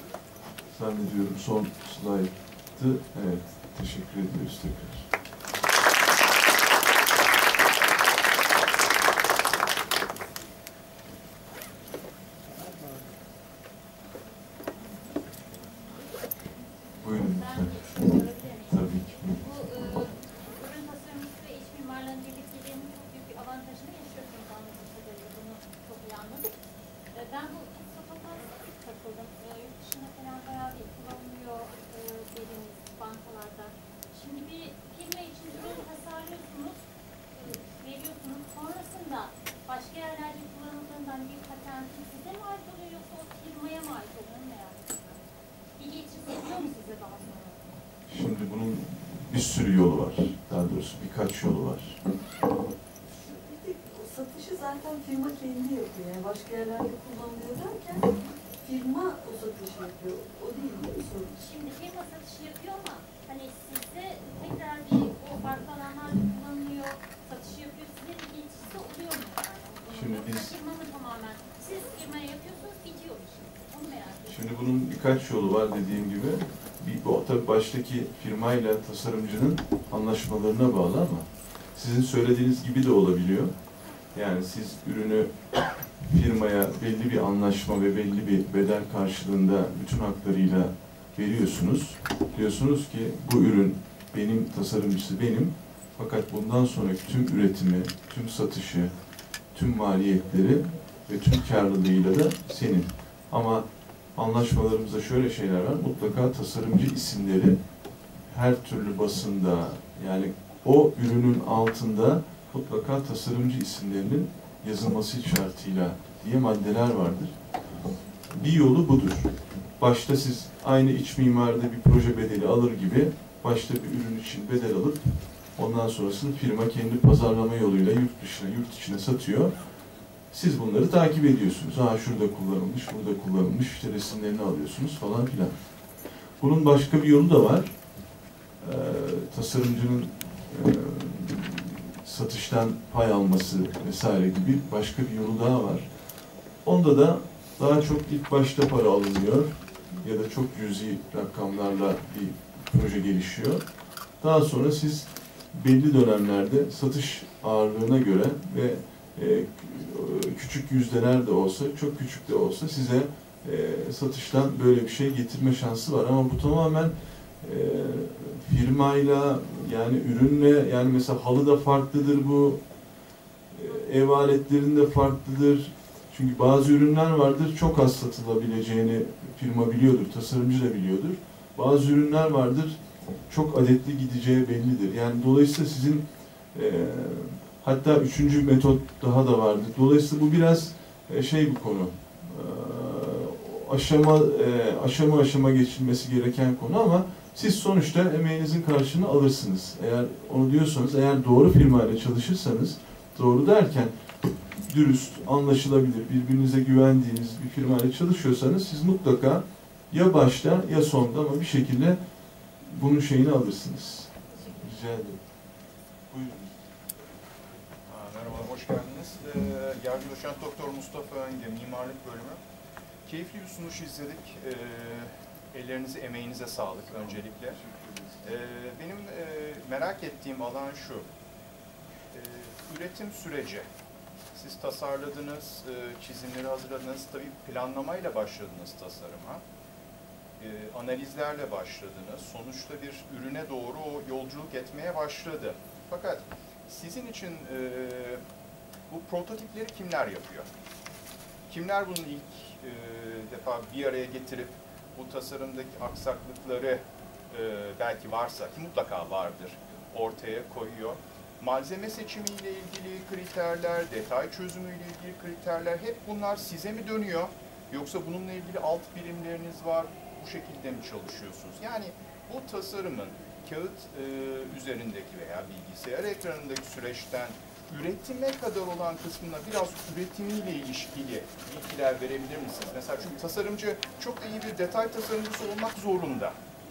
zannediyorum son slayttı. Evet, teşekkür ediyoruz tekrar. Buyurun lütfen. Tabii ki. Bu e, ürün tasarımcısı ve iç mimarlığın birlikteliğinin çok büyük bir avantajını yaşıyorsunuz anladığım kadarıyla. Bunu çok iyi anladık. E, ben bu fotoplastik takıldım. E, yurt dışında falan bayağı bir kullanılıyor e, dediğiniz bankalarda. Şimdi bir firma için ürün tasarlıyorsunuz, e, veriyorsunuz. Sonrasında başka yerlerde kullanıldığından bir patenti size mi ait oluyor yoksa o firmaya mı ait oluyor? Onu merak ediyorum. Bir geçiş yapıyor mu size daha sonra? Şimdi bunun bir sürü yolu var. Daha doğrusu birkaç yolu var. Satışı zaten firma kendi yapıyor. Yani başka yerlerde kullanılıyor derken firma o satışı yapıyor. O değil mi sorun? Şimdi firma satışı yapıyor ama hani sizde tekrar bir o farklı alanlarda kullanılıyor, satışı yapıyor, size bir geçişi oluyor mu yani? Şimdi biz- firma mı tamamen? Siz firmaya yapıyorsunuz, bitiyor iş. Onu merak ediyorum. Şimdi bunun birkaç yolu var dediğim gibi. Bir, tabii baştaki firmayla tasarımcının anlaşmalarına bağlı ama sizin söylediğiniz gibi de olabiliyor. Yani siz ürünü firmaya belli bir anlaşma ve belli bir bedel karşılığında bütün haklarıyla veriyorsunuz. Diyorsunuz ki bu ürün benim tasarımcısı benim. Fakat bundan sonraki tüm üretimi, tüm satışı, tüm maliyetleri ve tüm karlılığıyla da senin. Ama anlaşmalarımızda şöyle şeyler var. Mutlaka tasarımcı isimleri her türlü basında yani o ürünün altında mutlaka tasarımcı isimlerinin yazılması şartıyla diye maddeler vardır. Bir yolu budur. Başta siz aynı iç mimarda bir proje bedeli alır gibi başta bir ürün için bedel alıp ondan sonrasını firma kendi pazarlama yoluyla yurt dışına, yurt içine satıyor. Siz bunları takip ediyorsunuz. Ha şurada kullanılmış, burada kullanılmış, işte resimlerini alıyorsunuz falan filan. Bunun başka bir yolu da var. Ee, tasarımcının e, satıştan pay alması vesaire gibi başka bir yolu daha var. Onda da daha çok ilk başta para alınıyor ya da çok cüzi rakamlarla bir proje gelişiyor. Daha sonra siz belli dönemlerde satış ağırlığına göre ve e, küçük yüzdeler de olsa, çok küçük de olsa size e, satıştan böyle bir şey getirme şansı var. Ama bu tamamen e, firmayla yani ürünle yani mesela halı da farklıdır bu ev aletlerinde farklıdır. Çünkü bazı ürünler vardır çok az satılabileceğini firma biliyordur, tasarımcı da biliyordur. Bazı ürünler vardır çok adetli gideceği bellidir. Yani dolayısıyla sizin e, hatta üçüncü metot daha da vardır. Dolayısıyla bu biraz e, şey bir konu. E, aşama e, aşama aşama geçilmesi gereken konu ama siz sonuçta emeğinizin karşılığını alırsınız. Eğer onu diyorsanız, eğer doğru firmayla çalışırsanız, doğru derken dürüst, anlaşılabilir, birbirinize güvendiğiniz bir firmayla çalışıyorsanız siz mutlaka ya başta ya sonda ama bir şekilde bunun şeyini alırsınız. Rica ederim. Yargı doçent Doktor Mustafa Önge, Mimarlık Bölümü. Keyifli bir sunuş izledik. Ee, ellerinize, emeğinize sağlık öncelikle. Ee, benim e, merak ettiğim alan şu. Ee, üretim süreci. Siz tasarladınız, e, çizimleri hazırladınız. Tabii planlamayla başladınız tasarıma. E, analizlerle başladınız. Sonuçta bir ürüne doğru o yolculuk etmeye başladı. Fakat sizin için e, bu prototipleri kimler yapıyor? Kimler bunun ilk e, defa bir araya getirip bu tasarımdaki aksaklıkları e, belki varsa ki mutlaka vardır ortaya koyuyor. Malzeme seçimiyle ilgili kriterler, detay çözümüyle ilgili kriterler hep bunlar size mi dönüyor? Yoksa bununla ilgili alt birimleriniz var, bu şekilde mi çalışıyorsunuz? Yani bu tasarımın kağıt e, üzerindeki veya bilgisayar ekranındaki süreçten üretime kadar olan kısmına biraz üretimiyle ilişkili bilgiler verebilir misiniz? Mesela çünkü tasarımcı çok iyi bir detay tasarımcısı olmak zorunda.